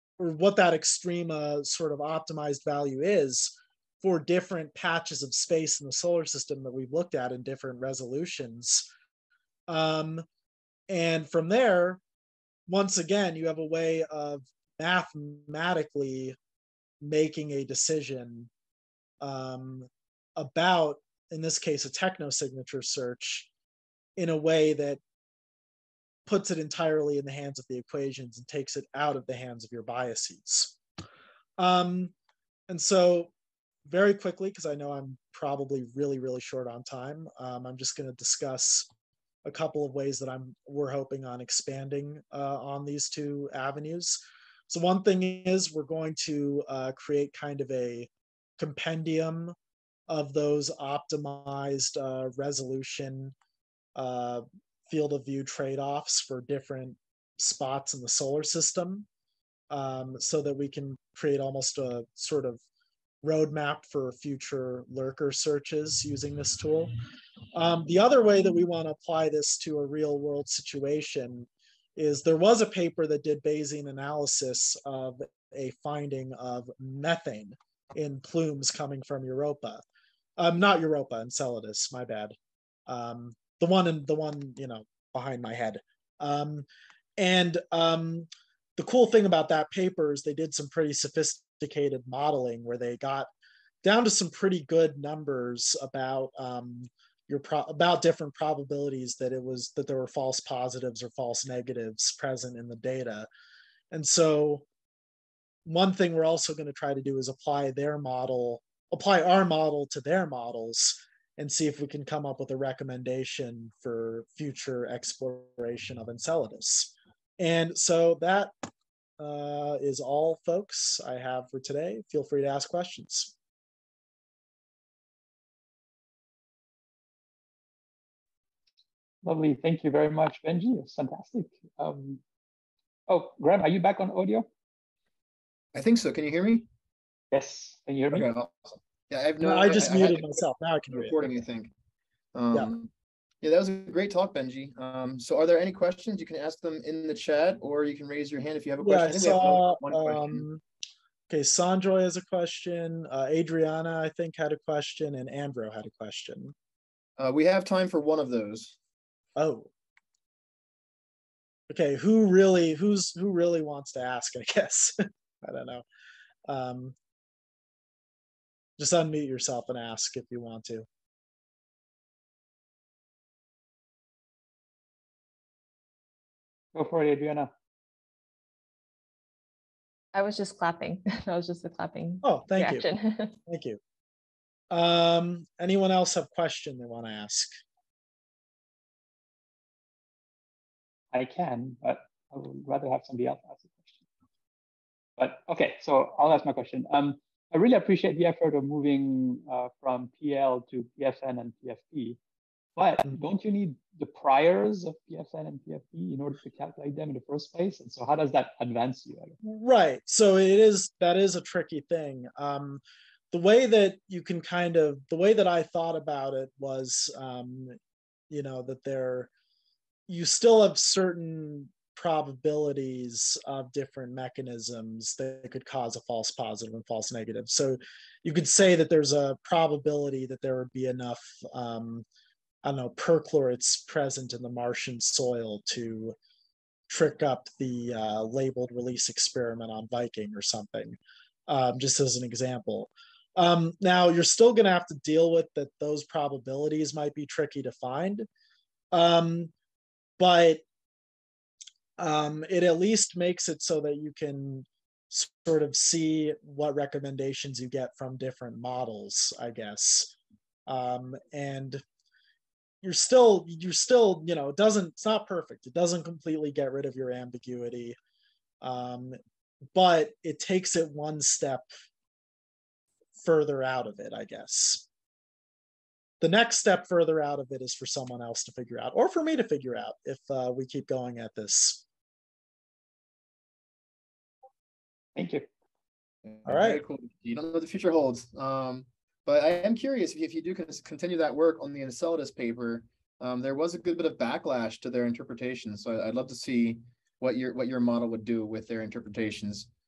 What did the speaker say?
or what that extrema sort of optimized value is for different patches of space in the solar system that we've looked at in different resolutions. Um, and from there, once again, you have a way of mathematically making a decision um, about, in this case, a techno signature search in a way that puts it entirely in the hands of the equations and takes it out of the hands of your biases. Um, and so very quickly, because I know I'm probably really, really short on time, um, I'm just going to discuss a couple of ways that I'm we're hoping on expanding uh, on these two avenues. So one thing is we're going to uh, create kind of a compendium of those optimized uh, resolution uh, field of view trade-offs for different spots in the solar system um, so that we can create almost a sort of roadmap for future lurker searches using this tool. Um, the other way that we want to apply this to a real world situation is there was a paper that did Bayesian analysis of a finding of methane in plumes coming from Europa. Um, not Europa, Enceladus, my bad. Um, the one in the one, you know, behind my head. Um, and um, the cool thing about that paper is they did some pretty sophisticated modeling where they got down to some pretty good numbers about um, your pro- about different probabilities that it was that there were false positives or false negatives present in the data. And so one thing we're also going to try to do is apply their model, apply our model to their models and see if we can come up with a recommendation for future exploration of Enceladus. And so that uh, is all, folks, I have for today. Feel free to ask questions. Lovely. Thank you very much, Benji. It's fantastic. Um, oh, Graham, are you back on audio? I think so. Can you hear me? Yes. Can you hear me? Okay, awesome. Yeah, I have no. No, I just I, muted I myself. Now I can hear you. recording. I think. Um, yeah. Yeah, that was a great talk, Benji. Um, so, are there any questions? You can ask them in the chat, or you can raise your hand if you have a question. Yeah, I, think saw, one, one um, okay, Sanjoy has a question. Uh, Adriana, I think, had a question, and Andro had a question. Uh, we have time for one of those. Oh. Okay, who really who's who really wants to ask, I guess. I don't know. Um just unmute yourself and ask if you want to. Go for it, Adriana. I was just clapping. that was just a clapping. Oh, thank reaction. you. thank you. Um, anyone else have question they want to ask? I can, but I would rather have somebody else ask the question. But okay, so I'll ask my question. Um, I really appreciate the effort of moving uh, from PL to PFN and PFP, but mm-hmm. don't you need the priors of PFN and PFP in order to calculate them in the first place? And so, how does that advance you? Right. So it is that is a tricky thing. Um, the way that you can kind of the way that I thought about it was, um, you know, that there you still have certain probabilities of different mechanisms that could cause a false positive and false negative. So you could say that there's a probability that there would be enough, um, I don't know, perchlorates present in the Martian soil to trick up the uh, labeled release experiment on Viking or something, um, just as an example. Um, now, you're still going to have to deal with that those probabilities might be tricky to find. Um, but um, it at least makes it so that you can sort of see what recommendations you get from different models, I guess. Um, and you're still you're still you know it doesn't it's not perfect. It doesn't completely get rid of your ambiguity. Um, but it takes it one step further out of it i guess the next step further out of it is for someone else to figure out or for me to figure out if uh, we keep going at this thank you all right cool you don't know what the future holds um, but i am curious if you, if you do continue that work on the enceladus paper um, there was a good bit of backlash to their interpretation so i'd love to see what your what your model would do with their interpretations.